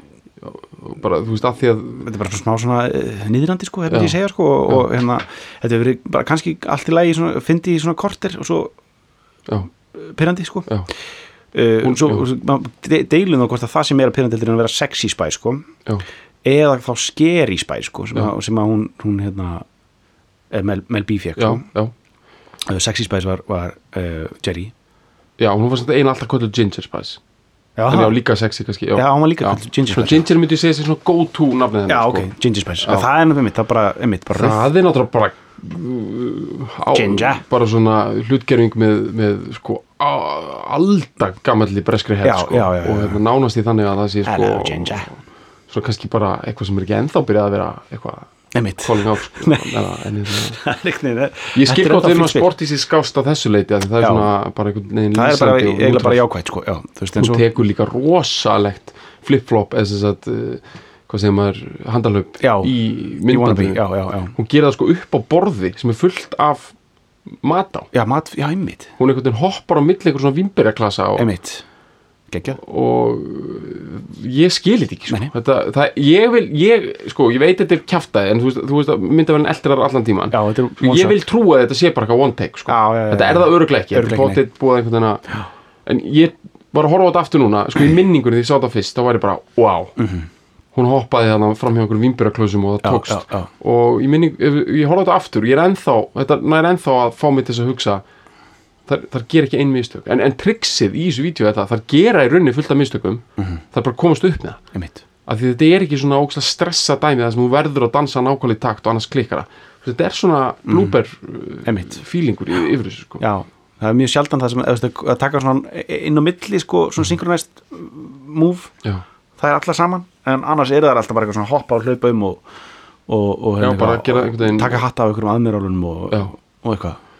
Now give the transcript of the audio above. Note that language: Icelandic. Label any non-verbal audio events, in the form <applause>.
bara þú veist, að því að þetta er bara svona smá svona eh, niðrandi sko, þetta Já. ég segja sko og, og hérna, þetta hefur verið bara kannski allt í lagi, svona, fyndi í svona korter og svo já, pyrrandi sko já, uh, Hún- Hún, svo, já. og svo maður de- deilum þá hvort að það sem er að pyrrandi heldur en að vera sexy spæ sko já, eða þá scary spæ sko sem, Já. að, sem að hún, hún hérna eh, Mel, Mel B fekk já, sko. já Eh, sexy spice var, var uh, Jerry Já, hún var svona eiginlega alltaf kvöldu Ginger Spice já, En já, líka sexy kannski Já, Já, hún var líka Já. kölluð Ginger Svona Spice. Ginger myndi ég segja sér svona go-to nafnið já hennar, ok, ginger spice Já. já. það er náttúrulega mitt, það er bara, einmitt, bara rauð. Það er náttúrulega bara uh, á, Ginger. Bara svona hlutgerfing með, með sko, á, aldag gamalli breskri Já, hefð sko, já, já, já, Og já. hérna nánast í þannig að það sé sko, hello ginger Svona kannski bara eitthvað sem er ekki ennþá byrjað að vera eitthvað einmitt <laughs> calling out sko, eða, en, hérna, Ég skil eh, Þetta gott við erum ennþá fínt að spil. sportísi skást að þessu leiti af því það er Já. svona bara einhvern veginn það er bara, lýsandi og eiginlega bara útrátt. jákvætt sko, já, þú veist, en Hún svo tekur líka rosalegt flip-flop eða sem sagt, uh, hvað segir maður handalöp Já. í You wanna be, myndbandinu já, já, já, Hún gerir það sko upp á borði sem er fullt af mat á já, mat, já, einmitt Hún einhvern veginn hoppar á milli einhver svona vimberjaklasa og, einmitt, geggjað og uh, ég skil þetta ekki sko. Nei, nei. þetta, það, ég vil, ég, sko, ég veit þetta er kjaftaði en þú veist, þú veist að myndavælinn eldrar allan tíman Já, þetta er Sko, one ég shot. vil trúa að þetta sé bara eitthvað one take sko. Já, já, já, þetta já. er það öruglega ekki, þetta er Örugglega ekki, potið búið einhvern veginn að en ég var að horfa á þetta aftur núna sko í minningunni því ég sá þetta fyrst, þá var ég bara wow, Mhm. hún hoppaði þannig fram hjá einhverjum vimburaklausum og það Já, tókst já, já. og ég, minning, ef, ég horfa á þetta aftur ég er ennþá, þetta nær ennþá að fá mig til þess að hugsa þar, þar gera ekki ein mistök en, en triksið í þessu vídeo er það þar gera í rauninni fullt af mistökum Mhm. þar bara komast upp með það einmitt, af því þetta er ekki svona ógst að stressa dæmi þar sem hún verður að dansa nákvæmlega í takt og annars klikkara þetta er svona blúber mm. Mhm. Einmitt. feelingur í, yfir þessu sko. Já, það er mjög sjaldan það sem eða, þú veist, að taka svona inn á milli sko, Mhm. svona synchronized move Já. það er allar saman, en annars eru það alltaf bara eitthvað svona hoppa og hlaupa um og, og, og Já, bara gera og- einhvern veginn- taka hatta af einhverjum aðmyrálunum og, Já. og eitthvað